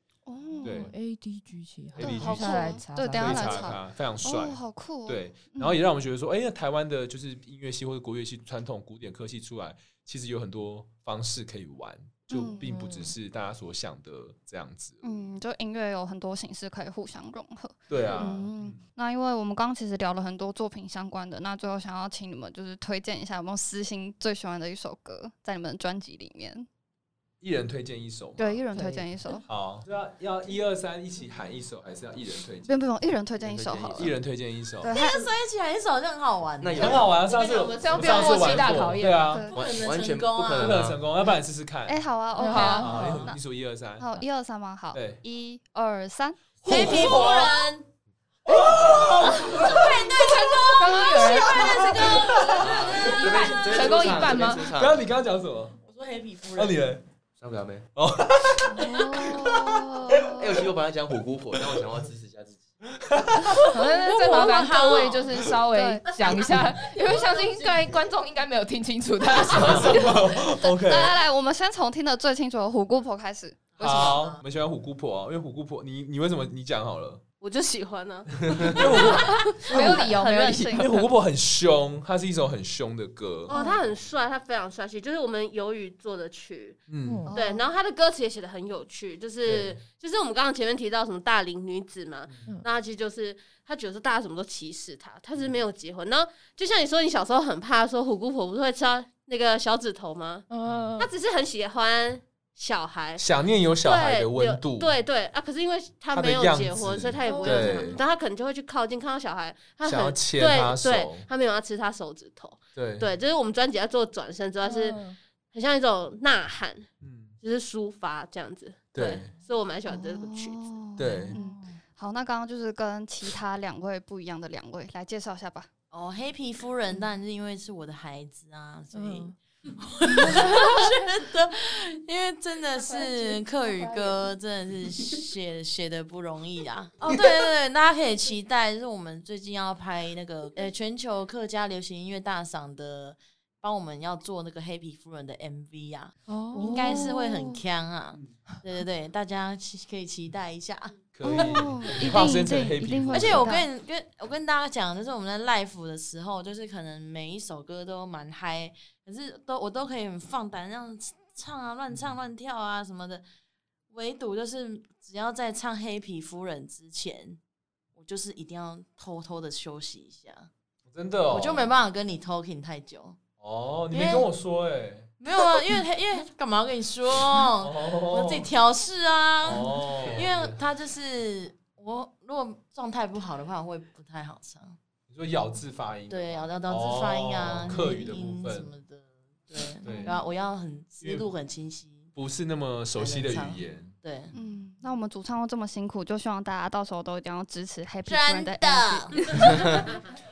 哦，对，A D 举起，对 AD 好好下酷来哦查，对等下可以来查查看，非常帅。哦，好酷哦，对，然后也让我们觉得说，哎、那台湾的就是音乐系或者国乐系传统古典科系出来，其实有很多方式可以玩，就嗯并不只是大家所想的这样子。嗯，就音乐有很多形式可以互相融合。对啊，嗯嗯那因为我们刚刚其实聊了很多作品相关的，那最后想要请你们就是推荐一下有没有私心最喜欢的一首歌，在你们的专辑里面。一人推荐一首嘛。对，一人可推以荐一首，好，要要一二三一起喊一首，还是要一人推 不用荐？不用，一人推荐一一人推首荐好一了。首一人推荐一首，对，那时候一起来一首就很好玩，那有很好玩啊。上次我跟你讲上我们次这样变默玩契大过考验对啊，不可能完全成功不可不能啊！能成功，要不然试试看。哎，好啊嗯，OK 好啊，好，那一数一二三，好，一二三吗？好对，一二三，黑皮夫人，刚刚有人这边这边成功出一场半吗这边刚出场刚你刚刚讲什么？我说黑皮夫那哦人，你嘞上不了没？ 哎、我哦其实我本来讲火姑婆，但我想要支持一下自己。可能再麻烦各位就是稍微讲一下， 因为相信各位观众应该没有听清楚他说哦什么。 ？OK，来来来，我们先从听得最清楚的虎姑婆开始。为什么？好，我们喜欢虎姑婆啊，因为虎姑婆，你你为什么你讲好了？我就喜欢呢、因为虎姑 没有理由，很没有理任由性因。为虎姑婆很凶，它是一首很凶的歌。哦，他很帅，他非常帅气，就是我们鱿鱼做的曲。嗯，哦对，然后他的歌词也写的很有趣，就是对就是我们刚刚前面提到什么大龄女子嘛，嗯那她其实就是她觉得说大家什么都歧视她，她只是没有结婚。然后就像你说，你小时候很怕说虎姑婆不是会吃到那个小指头吗？嗯她，只是很喜欢小孩，想念有小孩的温度，对对啊，可是因为她她的没有样结婚，子所以她也不会有对什么，但她可能就会去靠近，看到小孩，她想要很牵她对对手，，她没有要吃她手指头，对，对，就是我们专辑要做转身之后，是嗯很像一种呐喊，嗯，就是抒发这样子。对，所以我蛮喜欢这首曲子。哦对嗯，好，那刚刚就是跟其他两位不一样的两位来介绍一下吧。哦，黑皮夫人当然是因为是我的孩子啊，所以嗯觉得，因为真的是客语歌，真的是写写的不容易啊。 哦，对对对，大家可以期待，就是我们最近要拍那个呃全球客家流行音乐大赏的，帮我们要做那个黑皮夫人的 MV 啊，应该是会很强啊。对对对，大家期可以期待一下。可以哦一化定身一成定黑一皮定肤，会而且期我待跟跟我跟大家讲，就是我们在 live 的时候，就是可能每一首歌都蛮嗨，可是都我都可以很放胆这样唱啊，乱嗯唱乱跳啊什么的。唯独就是只要在唱《黑皮夫人》之前，我就是一定要偷偷的休息一下，真的哦，我就没办法跟你 talking 太久。哦，你没跟我说哎，没有啊，因为黑 因为干嘛要跟你说？哦我自己调试啊。哦，因为他就是我，如果状态不好的话，我会不太好唱。你说咬字发音，对，要要导致发音啊哦、内客语的部音分什么的，对，对然后我要很因思为路很清晰，不是那么熟悉的语言，对，嗯，那我们主唱又这么辛苦，就希望大家到时候都一定要支持 Happy 夫人真的 MV。的，